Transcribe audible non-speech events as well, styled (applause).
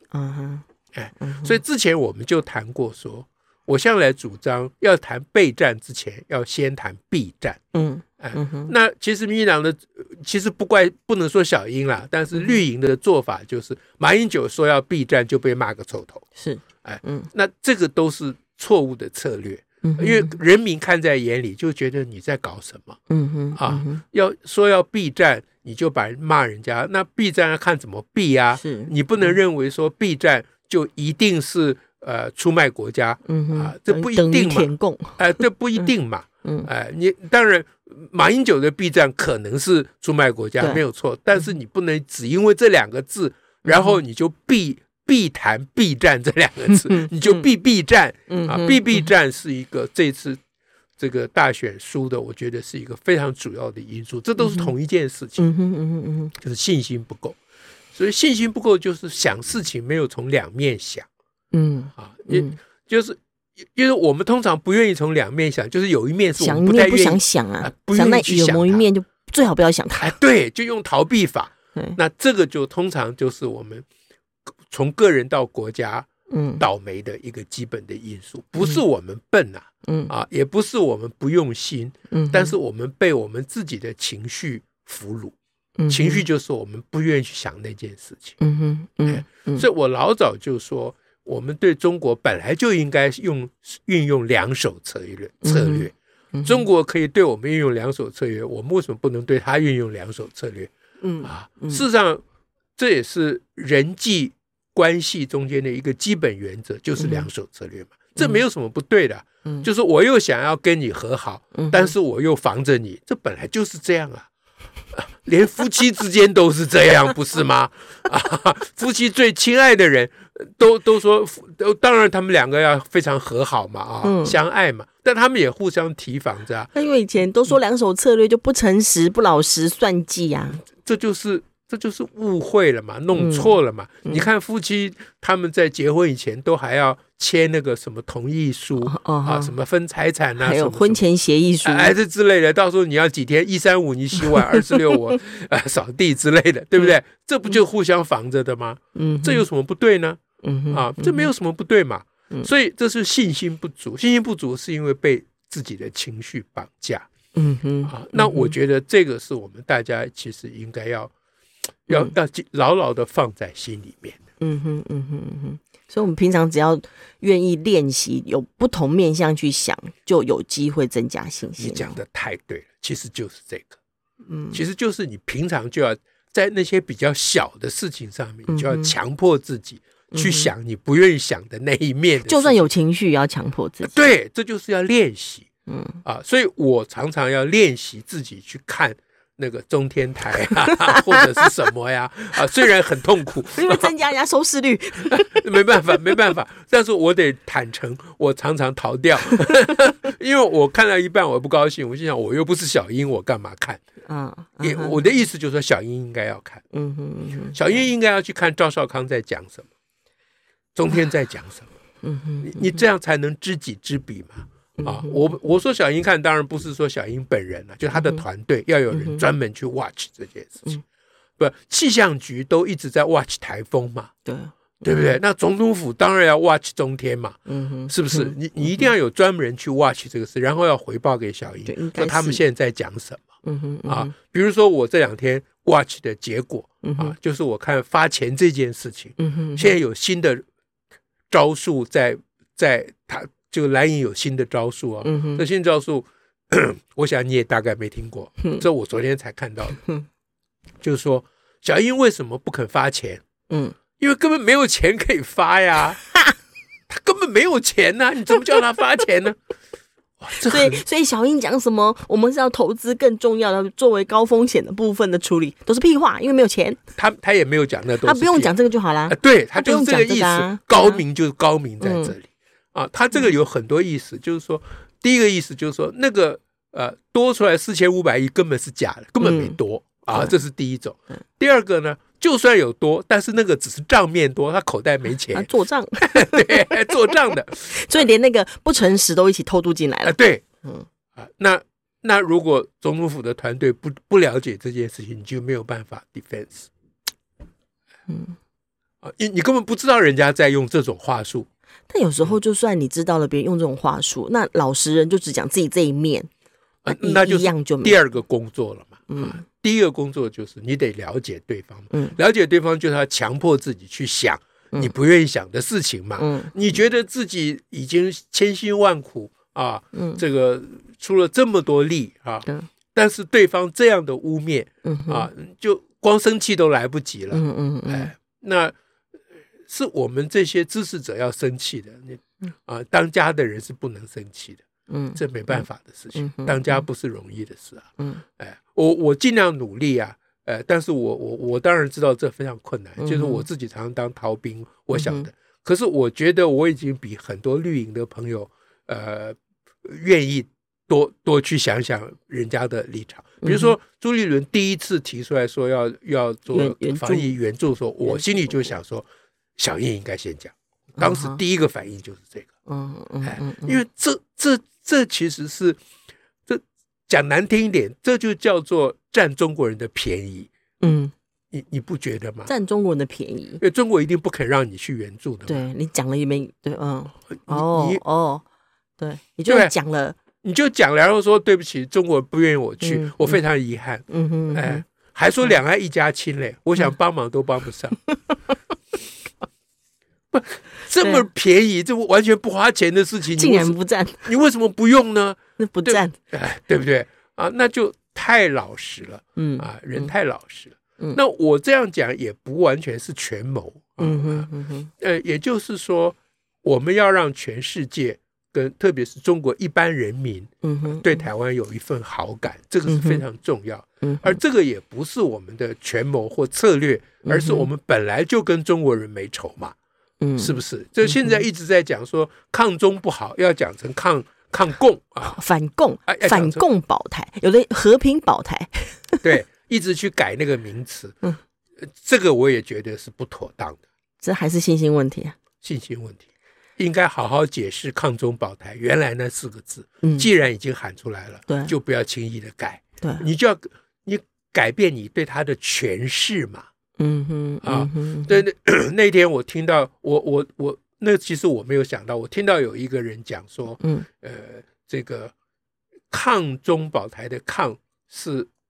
嗯哼，哎嗯哼，所以之前我们就谈过说我向来主张要谈备战之前，要先谈避战。嗯哎嗯哼，那其实民进党的呃其实不怪，不能说小英啦，但是嗯绿营的做法就是马英九说要避战就被骂个臭头，是，哎嗯那这个都是错误的策略，嗯哼，因为人民看在眼里就觉得你在搞什么，嗯哼啊嗯哼要说要避战你就把人骂人家，那避战要看怎么避啊，是，你不能认为说避战就一定是呃出卖国家，嗯哼啊这不一等于定嘛舔共，哎、这不一定嘛。嗯哎、你当然，马英九的 B 站可能是出卖国家对嗯没有错，但是你不能只因为这两个字，然后你就避避谈 B 站这两个字，嗯你就避 B 站、嗯啊哼避 B 站是一个这次这个大选输的，我觉得是一个非常主要的因素，这都是同一件事情，嗯哼嗯哼嗯哼就是信心不够。所以信心不够，就是想事情没有从两面想嗯啊，也、嗯，就是因为我们通常不愿意从两面想，就是有一面是我想们一不太面不愿意想想啊啊，不想愿那意去有想某一它面就最好不要想它，哎，对，就用逃避法。对，那这个就通常就是我们从个人到国家嗯倒霉的一个基本的因素，不是我们笨呐、嗯啊，也不是我们不用心，嗯，但是我们被我们自己的情绪俘虏，嗯情绪，就是我们不愿意去想那件事情。嗯哼哎嗯嗯，所以我老早就说，我们对中国本来就应该用运用两手策略嗯策略。以中国可以对我们运用两手策略，我们为什么不能对他运用两手策略？嗯啊，嗯事实上这也是人际关系中间的一个基本原则，就是两手策略嘛，这没有什么不对的。嗯就是我又想要跟你和好，嗯哼但是我又防着你，这本来就是这样啊。 (laughs) 啊连夫妻之间都是这样，不是吗？ (laughs) 啊，夫妻最亲爱的人呃都都说夫，都当然他们两个要非常和好嘛，啊，嗯相爱嘛，但他们也互相提防着啊，那因为以前都说两手策略就不诚实、不老实、算计啊呀，这就是这就是误会了嘛，嗯弄错了嘛。你看夫妻他们在结婚以前都还要签那个什么同意书、哦哦啊，哈什么分财产啊，还什有么婚。前协议书什，么哎，这之类的，到时候你要几天，一三五你洗碗，二四六我呃扫地之类的，对不对？这不就互相防着的吗？嗯哼，这有什么不对呢？嗯哼啊，这没有什么不对嘛。嗯所以这是信心不足，信心不足是因为被自己的情绪绑架。嗯哼，啊，那我觉得这个是我们大家其实应该要要要记牢牢的放在心里面的。嗯哼，嗯哼，嗯哼。所以，我们平常只要愿意练习，有不同面向去想，就有机会增加信你心。讲的太对了，其实就是这个，嗯其实就是你平常就要在那些比较小的事情上面，嗯你就哼要强迫自己去想你不愿意想的那一面的嗯事情。就算有情绪，也要强迫自己。，对，这就是要练习嗯，啊，所以我常常要练习自己去看。那个中天台啊， (laughs) 或者是什么呀？啊，虽然很痛苦， (laughs) 因为增加人家收视率。没办法，没办法，但是我得坦诚，我常常逃掉， (laughs) 因为我看到一半我不高兴，我心想我又不是小英，我干嘛看？嗯，也嗯哼我的意思就是说，小英应该要看，嗯哼，嗯哼，小英应该要去看赵少康在讲什么，中天在讲什么，嗯哼，嗯你你这样才能知己知彼嘛。啊，我我说小英看，当然不是说小英本人了、啊就他的团队要嗯有人专门去 watch 这件事情。不，气象局都一直在 watch 台风嘛，对，对不对？那总统府当然要 watch 中天嘛，嗯哼，是不是？你你一定要有专门去 watch 这个事，然后要回报给小英对应，该说他们是现在在讲什么嗯哼，嗯哼啊？比如说我这两天 watch 的结果嗯哼啊，就是我看发钱这件事情。嗯哼，现在有新的招数在在他就蓝营有新的招数啊。嗯哼这新招数，我想你也大概没听过，嗯这我昨天才看到的嗯。就是说，小英为什么不肯发钱？ (laughs) 嗯因为根本没有钱可以发 (laughs) 呀，他根本没有钱呐、你怎么叫他发钱呢？ (laughs) 哇，这所以很所以小英讲什么，我们是要投资更重要的，作为高风险的部分的处理，都是屁话，因为没有钱，他他也没有讲那东西，他不用讲这个就好啦 (laughs) 啊，。对他他不就是用这个讲这意个啊嗯思，高明就是高明在这里啊。他这个有很多意思，就是说，第一个意思就是说，那个呃多出来四千五百亿根本是假的，根本没多啊，嗯对嗯这是第一种。第二个呢，就算有多，但是那个只是账面多，他口袋没啊， (laughs) 钱，做账，对，做账的所以连那个不诚实都一起偷渡进来啊，了。对， (laughs) 嗯啊，那那如果总统府的团队不不了解这件事情，你就没有办法 defense 嗯，啊，你你根本不知道人家在用这种话术。但有时嗯候就算你知道了别人用这种话术，那老实人就只讲自己这一面，呃一那就一样就是没第二个工作了嘛。嗯第一个工作就是你得了解对方嘛，嗯了解对方就是要强迫自己去想嗯你不愿意想的事情嘛。嗯你觉得自己已经千辛万苦啊，嗯这个出了这么多力啊，对但是对方这样的污蔑嗯哼啊，就光生气都来不及了。嗯嗯嗯哎，那呃是我们这些支持者要生气的，你啊，当家的人是不能生气的，嗯这没办法的事情嗯，哼当家不是容易的事啊。嗯哎，我我尽量努力啊，呃，但是我我我当然知道这非常困难，就是嗯我自己常常当逃兵，我晓得。可是我觉得我已经比很多绿营的朋友，呃，愿意多多去想想人家的立场。嗯比如说朱立伦第一次提出来说要要做援援助防疫援助的时候，援我助心里就想说，小燕应该先讲。当时嗯哼第一个反应就是这个。嗯嗯哎嗯，因为这这这其实是这讲难听一点，这就叫做占中国人的便宜，嗯你你不觉得吗？占中国人的便宜因。为中国一定不肯让你去援助的嘛，对你讲了也没对，嗯，呃你哦你哦，对，你就对讲了，你就讲了，然后说对不起，中国不愿意我去，嗯我非常遗憾，嗯哼，嗯哎，还说两岸一家亲嘞，我想帮忙都帮不上。不这么便宜，这完全不花钱的事情，你竟为然什不占，你为什么不用呢？那不对占，哎，对不对啊？那就太老实了。嗯啊，人太老实了。嗯那我这样讲也不完全是权谋，啊嗯哼嗯哼，呃，也就是说，我们要让全世界跟特别是中国一般人民嗯哼，对台湾有一份好感，这个是非常重要。嗯哼而这个也不是我们的权谋或策略，而是我们本来就跟中国人没仇嘛，嗯是不是？这现在一直在讲说抗中不好，要讲成抗抗共啊，反共哎哎，反讲错共保台，有的和平保台， (laughs) 对，一直去改那个名词。嗯呃，这个我也觉得是不妥当的。这还是信心问题啊。信心问题，应该好好解释“抗中保台”原来那四个字。嗯，既然已经喊出来了，对就不要轻易的改，对，你就要你改变你对它的诠释嘛。嗯哼啊嗯哼，对， (coughs) 那那天我听到，我我我，那其实我没有想到，我听到有一个人讲说，嗯呃，这个“抗中保台”的“抗”是